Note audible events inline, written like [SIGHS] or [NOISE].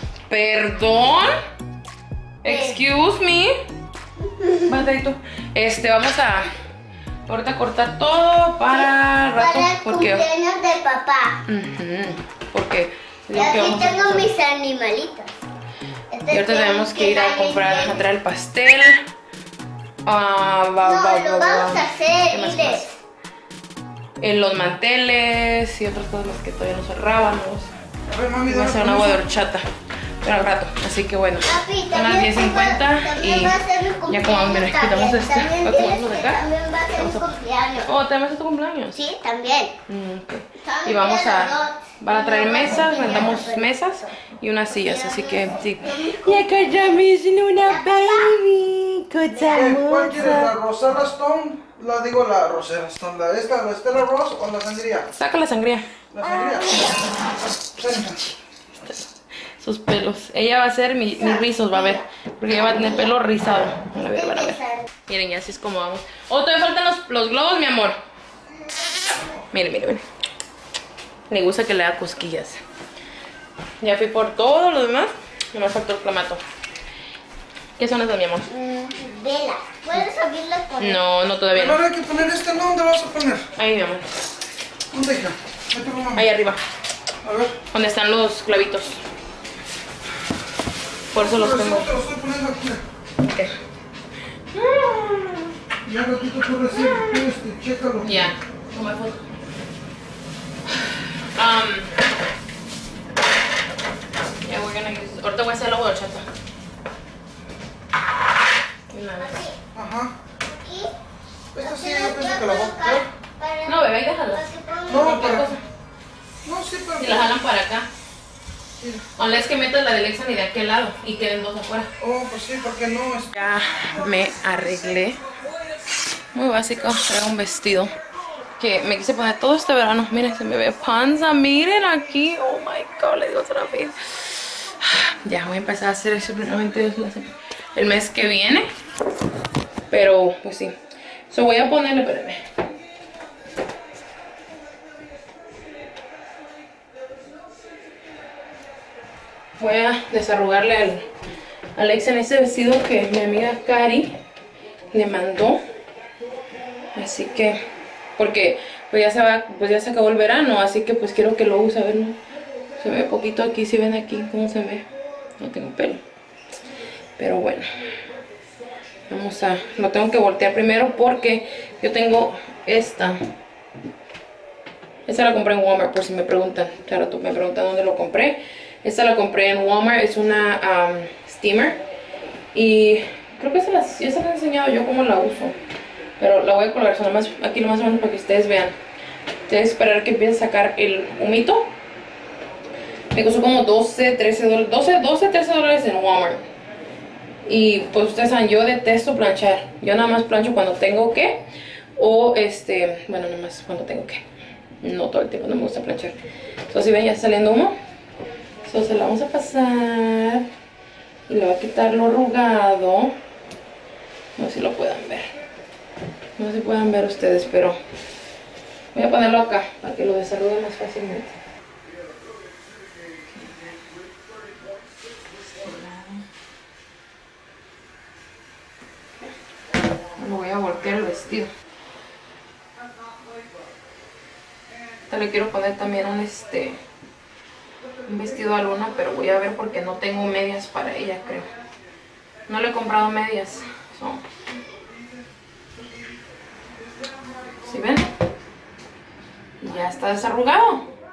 Perdón. Excuse me. Maldito. Este, vamos a ahorita cortar todo para el rato. Para Porque. cumpleaños de papá. Ujú, porque. Aquí tengo mis animalitos. Y ahorita tenemos que ir a comprar, a traer el pastel. Ah, va, va, No, va, lo va. vamos a ¿Qué hacer, más, diles. más? En los manteles y otras cosas más que todavía no cerrábamos. A ver, mami, Voy a hacer una permiso. agua de horchata. Pero al rato. Así que bueno. Papi, Son las también 10.50 también y ya como cumpleaños mira, quitamos este. Comerlo de acá. También va a ser mi Vamos cumpleaños. Oh, ¿también es tu cumpleaños? Sí, también. Mm. También Y vamos a, dos. Van a traer mesas, rentamos mesas y unas sillas, así que sí. Y acá ya una baby, ¿Cuál quieres? ¿La. Rosetta Stone? La digo la Rosetta Stone. ¿La esta, la Stella Ross o la sangría? Saca la sangría, La sangría. Sus pelos. Ella va a ser mi, mis rizos, va a ver, porque ella va a tener pelo rizado. A ver, van a ver. Miren, y así es como vamos. Oh, todavía faltan los, los globos, mi amor. Miren, miren, miren. Le gusta que le haga cosquillas. Ya fui por todo lo demás. Me faltó el clamato. ¿Qué son esas, mi amor? Mm, Vela. ¿Puedes abrirlas con No, no todavía Pero no. ahora hay que poner este, ¿no? ¿Dónde vas a poner? Ahí, mi amor. ¿Dónde, hija? Ahí arriba. A ver. Donde están los clavitos. Por eso los tengo. te lo estoy poniendo aquí. Ok. Ya ratito tú recibes, este, chécalo. Ya. Toma foto. Um, yeah, we're gonna use. Ahorita voy a hacer el agua de horchata. Una vez. Ajá. aquí? Esta sí, yo pienso que la voy a No, bebé, déjala. No, para- cosa. No, sí, pero... Si la jalan para acá. Sí. Only es que metas la de Lexan y de aquel lado y queden dos afuera. Oh, pues sí, porque no es... Ya me arreglé. Muy básico, era un vestido que me quise poner todo este verano. Miren, se me ve panza. Miren aquí. Oh my god, le digo otra vez. [SIGHS] Ya voy a empezar a hacer eso primeramente el mes que viene. Pero, pues sí. So voy a ponerle, espérenme. Voy a desarrugarle al, a Alexa en ese vestido que mi amiga Cari le mandó. Así que, porque pues ya se va, pues ya se acabó el verano, así que pues quiero que lo use, a ver. Se ve poquito aquí, si ven aquí cómo se ve. No tengo pelo. Pero bueno. Vamos a, lo tengo que voltear primero porque yo tengo esta. Esta la compré en Walmart, por si me preguntan. Claro, tú me preguntan dónde lo compré. Esta la compré en Walmart, es una um, steamer. Y creo que se las, ya se las he enseñado yo cómo la uso. Pero la voy a colgar, son más, aquí lo más o menos para que ustedes vean. Ustedes esperar que empiece a sacar el humito. Me costó como 12, 13 dólares. 12, 12, 13 dólares en Walmart. Y pues ustedes saben, yo detesto planchar. Yo nada más plancho cuando tengo que. O este, bueno, nada más cuando tengo que. No todo el tiempo, no me gusta planchar. Entonces, si ven, ya saliendo humo. Entonces, la vamos a pasar. Y le va a quitar lo arrugado. No sé si lo puedan ver. No sé si puedan ver ustedes, pero voy a ponerlo acá para que lo desarrolle más fácilmente. Lo voy a voltear el vestido. Ahorita le quiero poner también un este un vestido a luna, pero voy a ver porque no tengo medias para ella, creo. No le he comprado medias. ¿Sí ven? Y ya está desarrugado.